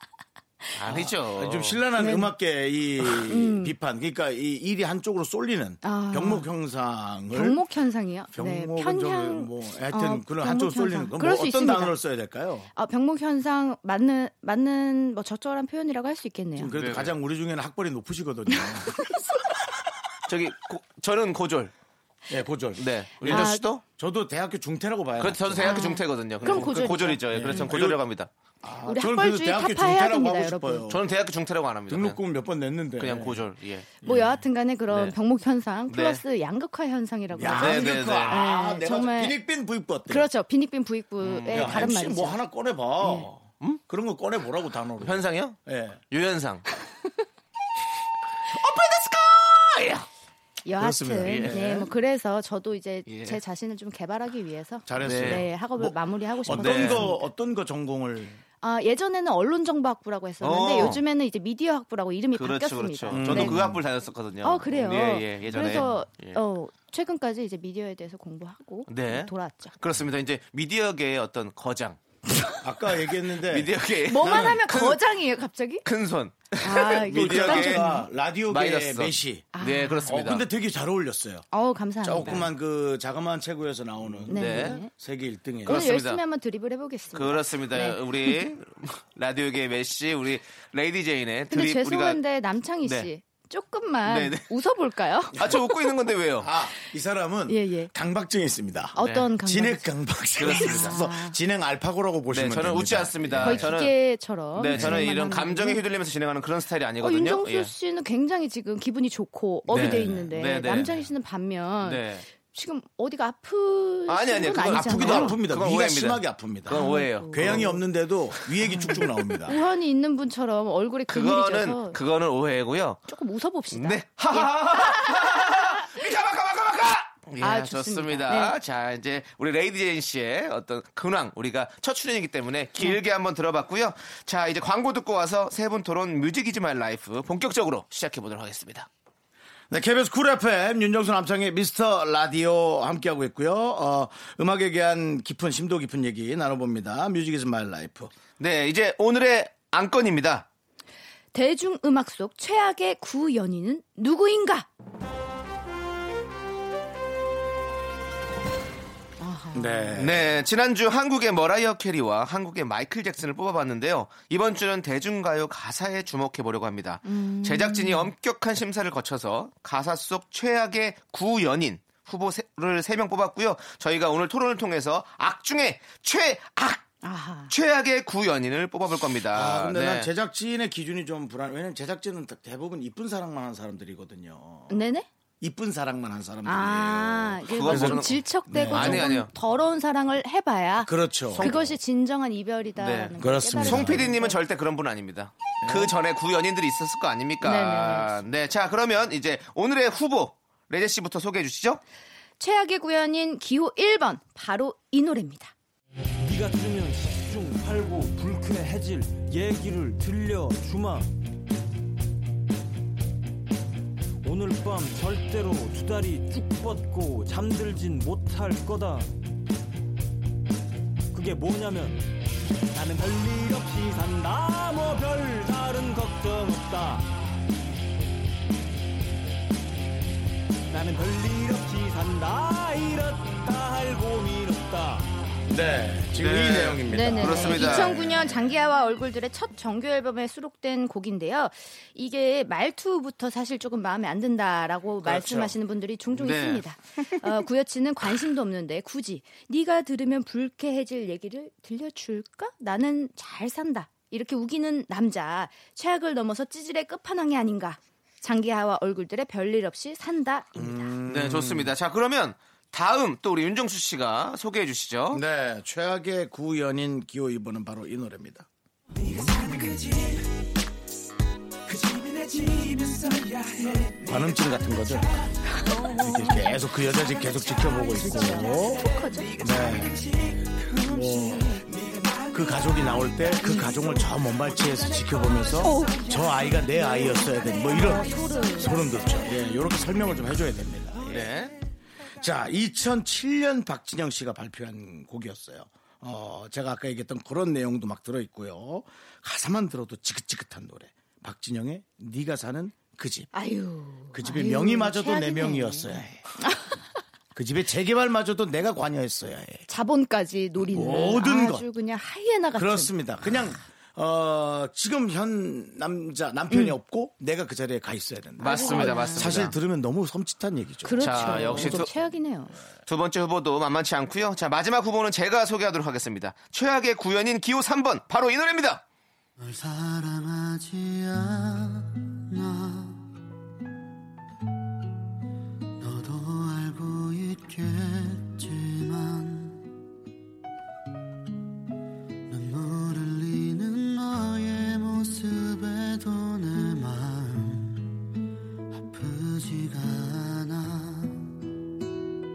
아니죠. 좀 신랄한 네. 음악계 이 비판, 그러니까 이 일이 한쪽으로 쏠리는 아. 병목 현상을 병목 현상이요? 네, 병목은 편향 좀 뭐, 하여튼 어, 그런 병목 한쪽으로 쏠리는. 건 그럴 뭐수 어떤 있습니다. 단어를 써야 될까요? 아, 병목 현상 맞는 맞는 뭐 적절한 표현이라고 할 수 있겠네요. 지금 그래도 네. 가장 우리 중에는 학벌이 높으시거든요. 저기 고- 저는 고졸. 네, 고졸. 네. 아, 윤정 씨도? 저도 대학교 중퇴라고 봐요. 그렇죠. 저도 대학교 중퇴거든요. 그럼 그 고졸이죠. 고졸이죠. 예, 그래서 저는 고졸이라고 합니다. 아, 우리 저는 학벌주의 대학교 타파해야 중퇴라고 됩니다, 하고 여러분. 싶어요. 저는 대학교 중퇴라고 안 합니다. 등록금 몇 번 냈는데 그냥 고졸. 예. 뭐 여하튼간에 그런 네. 병목 현상 네. 플러스 양극화 현상이라고 야, 하죠. 네, 네, 네, 네, 네. 아, 네, 정말- 비닉빈 부익부 어때? 그렇죠. 비닉빈 부익부의 야, 다른 말이죠. 뭐 하나 꺼내봐. 음? 그런 거 꺼내보라고 단어로. 현상이요? 예. 유현상. 여하튼 그렇습니다. 예. 네, 뭐 그래서 저도 이제 예. 제 자신을 좀 개발하기 위해서 잘했어요. 네, 학업을 뭐, 마무리하고 싶어서 어떤 네. 거 어떤 거 전공을 아, 예전에는 언론정보학부라고 했었는데 어. 요즘에는 이제 미디어학부라고 이름이 그렇죠, 바뀌었습니다. 그렇죠. 저도 네. 그 학부를 다녔었거든요. 어 그래요. 예, 예, 예전에. 그래서 예. 어, 최근까지 이제 미디어에 대해서 공부하고 네. 돌아왔죠. 그렇습니다. 이제 미디어계의 어떤 거장. 아까 얘기했는데 미디어계의 뭐만 하면 큰- 거장이에요, 갑자기? 큰 손. 아, 이거 미디어계- 라디오계 마이너스. 메시. 네, 어, 그렇습니다. 근데 되게 잘 어울렸어요. 어우, 감사합니다. 조그만 그 자그마한 체구에서 나오는 네. 네. 세계 1등에 오늘 그렇습니다. 열심히 한번 드립을 해보겠습니다. 그렇습니다. 네. 우리 라디오계 메시, 우리 레이디 제인의 근데 드립 죄송한데 남창희 씨 네. 조금만 네, 네. 웃어볼까요? 아, 저 웃고 있는 건데 왜요? 아, 이 사람은 예, 예. 강박증이 있습니다. 어떤 강박? 진액 강박증이 있어서 진행 알파고라고 네, 보시면 저는 됩니다. 웃지 않습니다. 거의 저는 기계처럼. 네, 저는 이런 감정에. 휘둘리면서 진행하는 그런 스타일이 어, 아니거든요. 윤정수 예. 씨는 굉장히 지금 기분이 좋고 업이 네. 돼 있는데 네, 네. 남창희 씨는 반면 네. 지금 어디가 아프신 아니, 아니, 건 그건 아니잖아요. 아프기도 아픕니다. 그건 위가 오해입니다. 심하게 아픕니다. 그건 오해예요. 궤양이 없는데도 위액이 쭉쭉 나옵니다. 우환이 있는 분처럼 얼굴에 그늘이 그거는 져서 그거는 오해고요. 조금 웃어봅시다. 네. 하하하하. 미카마카마카마카. 예, 아, 좋습니다. 좋습니다. 네. 자, 이제 우리 레이디 제인 씨의 어떤 근황 우리가 첫 출연이기 때문에 길게 한번 들어봤고요. 자, 이제 광고 듣고 와서 세 분 토론 뮤직 이즈 마이 라이프 본격적으로 시작해 보도록 하겠습니다. 네, KBS 쿨 FM 윤정수 남창의 미스터 라디오 함께하고 있고요. 어, 음악에 대한 깊은 심도 깊은 얘기 나눠봅니다. 뮤직 이즈 마이 라이프. 네, 이제 오늘의 안건입니다. 대중음악 속 최악의 구연인은 누구인가? 네. 네, 지난주 한국의 머라이어 캐리와 한국의 마이클 잭슨을 뽑아봤는데요. 이번 주는 대중가요 가사에 주목해 보려고 합니다. 제작진이 엄격한 심사를 거쳐서 가사 속 최악의 구연인 후보를 3명 뽑았고요. 저희가 오늘 토론을 통해서 악 중에 최악! 아하. 최악의 구연인을 뽑아볼 겁니다. 아, 근데 네. 난 제작진의 기준이 좀 불안. 왜냐면 제작진은 대부분 이쁜 사랑만 한 사람들이거든요. 네네? 이쁜 사랑만 한 사람들이에요. 아, 이게 그건 좀 질척대고 네. 조금 아니, 아니요. 더러운 사랑을 해봐야 그렇죠. 그것이 진정한 이별이다. 네. 그렇습니다. 송 PD님은 절대 그런 분 아닙니다. 그 전에 구연인들이 있었을 거 아닙니까? 네, 자 그러면 이제 오늘의 후보 레제 씨부터 소개해 주시죠. 최악의 구연인 기호 1번 바로 이 노래입니다. 네가 들으면 시중 팔고 불쾌해질 얘기를 들려 주마 오늘 밤 절대로 두 다리 쭉 뻗고 잠들진 못할 거다. 그게 뭐냐면 나는 별일 없이 산다. 뭐 별 다른 걱정 없다. 나는 별일 없이 산다. 이렇다 할 고민 없다 네. 지금 네. 이 내용입니다. 네네. 그렇습니다. 2009년 장기하와 얼굴들의 첫 정규 앨범에 수록된 곡인데요. 이게 말투부터 사실 조금 마음에 안 든다라고 그렇죠. 말씀하시는 분들이 종종 네. 있습니다. 어, 구여치는 관심도 없는데 굳이 네가 들으면 불쾌해질 얘기를 들려줄까? 나는 잘 산다. 이렇게 우기는 남자 최악을 넘어서 찌질의 끝판왕이 아닌가. 장기하와 얼굴들의 별일 없이 산다입니다. 네, 좋습니다. 자 그러면 다음 또 우리 윤정수 씨가 소개해 주시죠. 네. 최악의 구연인 기호 2번은 바로 이 노래입니다. 관음증 같은 거죠. 이렇게 계속 그 여자 집 계속 지켜보고 있고. 네. 뭐, 그 가족이 나올 때 그 가족을 저 먼발치에서 지켜보면서 저 아이가 내 아이였어야 돼. 뭐 이런 소름 돋죠. 예, 이렇게 설명을 좀 해줘야 됩니다. 예. 네. 자, 2007년 박진영 씨가 발표한 곡이었어요. 어, 제가 아까 얘기했던 그런 내용도 막 들어있고요. 가사만 들어도 지긋지긋한 노래. 박진영의 네가 사는 그 집. 아유. 그 집의 아유, 명의마저도 내 최악이네. 명이었어야 해. 그 집의 재개발마저도 내가 관여했어야 해. 자본까지 노리는 모든 아주 그냥 하이에나 같은 그렇습니다. 그냥 어, 지금 현 남자 남편이 음. 없고 내가 그 자리에 가 있어야 된다. 맞습니다, 맞습니다. 사실 들으면 너무 섬찟한 얘기죠. 그렇죠. 자, 역시 좀 두- 최악이네요. 두 번째 후보도 만만치 않고요. 자 마지막 후보는 제가 소개하도록 하겠습니다. 최악의 구연인 기호 3번 바로 이 노래입니다. 널 사랑하지 않아 너도 알고 있겠지만